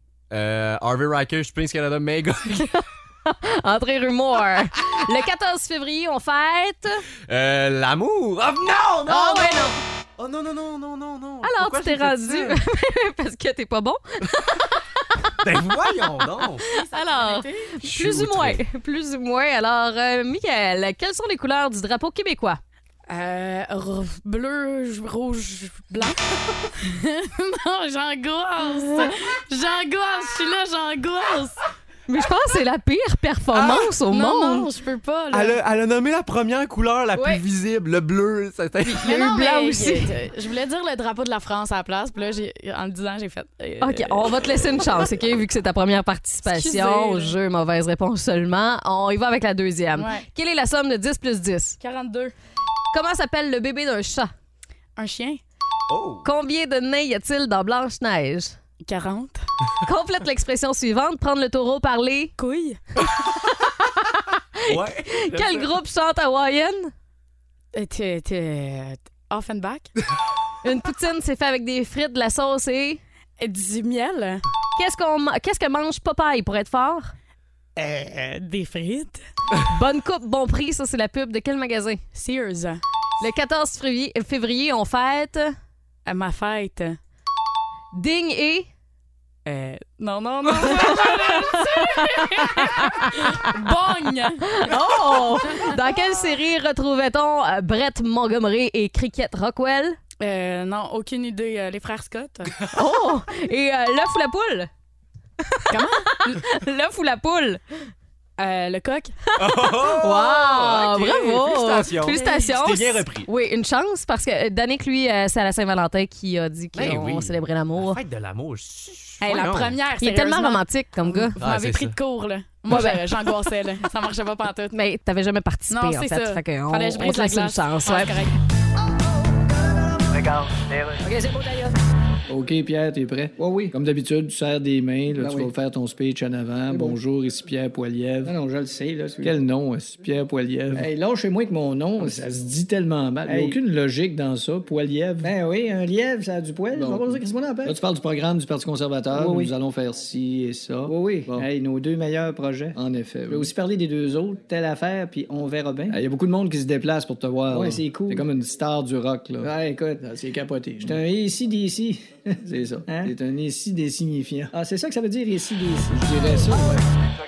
Euh, Harvey Riker, Springs Canada, Mega. Entrée rumeur. le 14 février, on fête. Euh, l'amour. Oh non, non, Oh, ouais, non. Oh non, non, non, non, non, non. Alors, Pourquoi tu t'es j'ai fait rendu. Parce que t'es pas bon. ça? ben voyons donc. Alors, Je plus suis ou moins. outré. Plus ou moins. Alors, euh, Michael, quelles sont les couleurs du drapeau québécois? Euh, r- bleu, j- rouge, blanc. non, j'angoisse. J'angoisse. Je suis là, j'angoisse. Mais je pense que c'est la pire performance au Ah, Non, monde. non, je peux pas. Là. Elle a, elle a nommé la première couleur la Ouais. plus visible, le bleu. C'était... Il y a eu non, blanc mais, aussi. euh, Je voulais dire le drapeau de la France à la place, puis là, j'ai- en le disant, j'ai fait. euh, OK, on va te laisser une chance, OK? Vu que c'est ta première participation au Excusez, jeu, mauvaise réponse seulement. On y va avec la deuxième. Ouais. Quelle est la somme de 10 plus 10? 42. Comment s'appelle le bébé d'un chat? Un chien. Oh. Combien de nains y a-t-il dans Blanche-Neige? 40. Complète l'expression suivante. Prendre le taureau par les... Couille. Ouais. Quel groupe chante hawaïenne? Euh, T'es. t'es- Off and back. Une poutine, c'est fait avec des frites, de la sauce et... Euh, Du miel. Qu'est-ce, qu'on ma- Qu'est-ce que mange Popeye pour être fort? Euh, des frites. Bonne coupe, bon prix, ça c'est la pub de quel magasin? Sears. Le 14 février, février on fête À Euh, ma fête. Ding et... Euh, non, non, non. Bogne. Oh! Dans quelle série retrouvait-on euh, Brett Montgomery et Cricket Rockwell? Euh, non, aucune idée. Euh, les frères Scott. Oh! Et euh, l'œuf ou la poule? Comment? L'œuf ou la poule? Euh, le coq. Wow! Oh, ok. Bravo! Félicitations. Félicitations. Tu t'es bien repris. Oui, une chance parce que euh, Danick, lui, euh, c'est à la Saint-Valentin qui a dit qu'on Ben oui. célébrait l'amour. La fête de l'amour. Hey, la première, Il est tellement sérieusement. romantique comme gars. Vous Ah, m'avez c'est pris ça. de court, là. Moi, Ouais, j'a- j'angoissais, là. Ça marchait pas pantoute. Mais t'avais jamais participé Non, en c'est fait. ça. Fait que on, Fallait que je on brise te la laisse une glace. chance. Ah, ouais. c'est correct. Regarde, OK, Pierre, t'es prêt? Oui, oui. Comme d'habitude, tu serres des mains, Ben là, tu vas faire ton speech en avant. Bonjour, ici Pierre Poilievre. Non, non, je le sais, là. celui-là. Quel nom, est-ce, Pierre Poilievre? Hey, lâchez-moi que mon nom. Ça se dit tellement mal. Il y a Hey. aucune logique dans ça, Poilievre. Ben oui, un lièvre, ça a du poil. Bon. On va pas dire qu'est-ce qu'on en Là, appelle. tu parles du programme du Parti conservateur. Oui, oui. Nous allons faire ci et ça. Oui, oui. Bon. Hey, nos deux meilleurs projets. En effet. Je vais oui. aussi parler des deux autres, telle affaire, puis on verra bien. Il y a beaucoup de monde qui se déplace pour te voir. Ouais, là. c'est cool. T'es comme une star du rock, là. Ouais, écoute, Ah, C'est capoté. je c'est un ici d'ici. te- C'est ça. Hein? C'est un ici des signifiants. ah, c'est ça que ça veut dire ici d'ici. Je dirais ça, ouais.